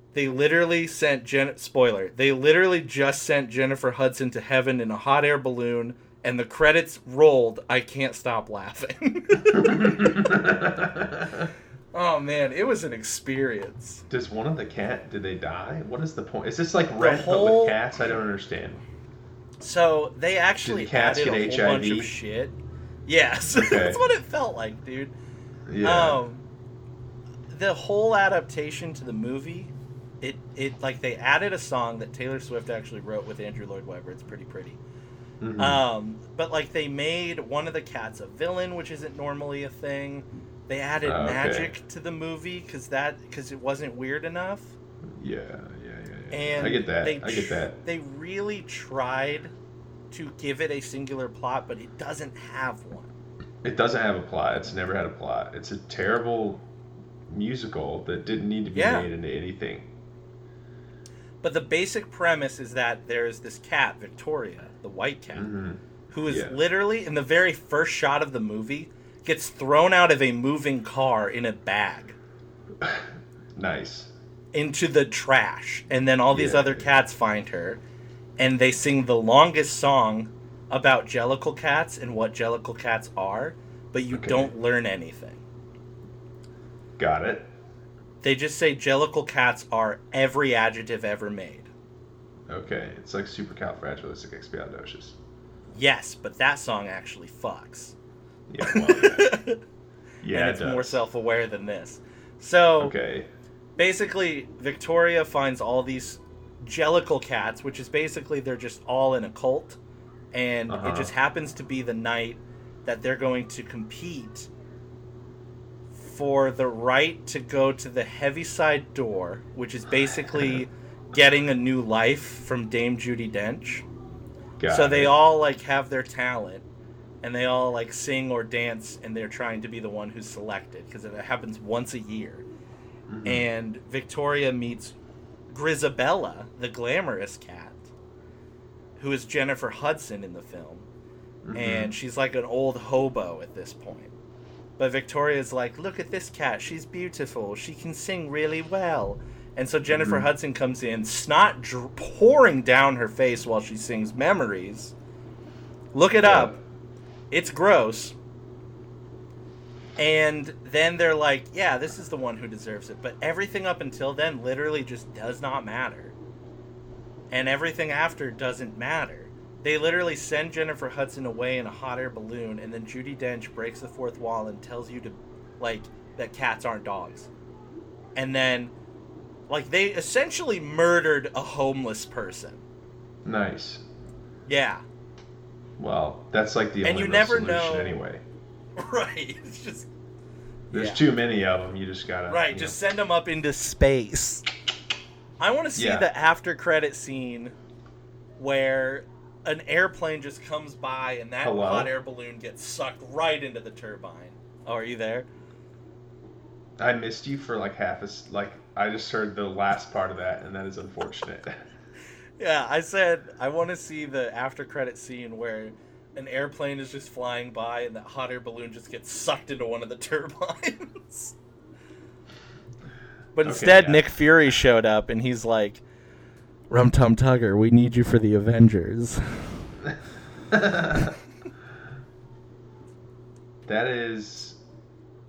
They literally sent Jen spoiler. They literally just sent Jennifer Hudson to heaven in a hot air balloon and the credits rolled. I can't stop laughing. oh man, it was an experience. Does one of the cat? Did they die? What is the point? Is this like red but whole- with cats? I don't understand. So they actually Did cats added a whole get bunch HIV? of shit. Yes, that's what it felt like, dude. Um, the whole adaptation to the movie, it it like they added a song that Taylor Swift actually wrote with Andrew Lloyd Webber. It's pretty pretty. Mhm. uh, Um, but like they made one of the cats a villain, which isn't normally a thing. They added Oh, okay. magic to the movie because that because it wasn't weird enough. Yeah, yeah, yeah, yeah. And I get that. They, I get tr- that. They really tried to give it a singular plot, but it doesn't have one. It doesn't have a plot. It's never had a plot. It's a terrible musical that didn't need to be Yeah. made into anything. But the basic premise is that there's this cat, Victoria, the white cat, Mhm. who is yeah. literally in the very first shot of the movie gets thrown out of a moving car in a bag Nice. into the trash, and then all these Yeah. other cats find her, and they sing the longest song about jellicle cats and what jellicle cats are, but you Okay. don't learn anything. Got it. They just say jellicle cats are every adjective ever made. Okay. It's like supercalifragilisticexpialidocious. Yes, but that song actually fucks. Yeah. Well, yeah. yeah and it it's more does. self-aware than this. So Okay. basically, Victoria finds all these jellicle cats, which is basically they're just all in a cult, and Uh-huh. it just happens to be the night that they're going to compete for the right to go to the Heaviside Door, which is basically getting a new life from Dame Judy Dench Got so they it. all like have their talent and they all like sing or dance and they're trying to be the one who's selected because it happens once a year Mm-hmm. Mhm. and victoria meets grisabella the glamorous cat who is jennifer hudson in the film Mhm. and she's like an old hobo at this point but victoria's like look at this cat she's beautiful she can sing really well and so jennifer Mhm. hudson comes in snot dr- pouring down her face while she sings memories look it Yeah. up it's gross and then they're like yeah this is the one who deserves it but everything up until then literally just does not matter and everything after doesn't matter. They literally send Jennifer Hudson away in a hot air balloon, and then Judy Dench breaks the fourth wall and tells you to, like, that cats aren't dogs. And then, like, they essentially murdered a homeless person. Nice. Yeah. Well, that's like the And only you real never solution know- anyway. Right. It's just. There's Yeah. too many of them. You just gotta. Right, you just know. send them up into space. I want to see Yeah. the after credit scene where an airplane just comes by and that Hello? hot air balloon gets sucked right into the turbine. Oh, are you there? I missed you for like half a s- like. I just heard the last part of that, and that is unfortunate. Yeah, I said I want to see the after credit scene where an airplane is just flying by and that hot air balloon just gets sucked into one of the turbines. But Okay, instead, yeah. Nick Fury showed up and he's like, "Rum Tum Tugger, we need you for the Avengers." that is.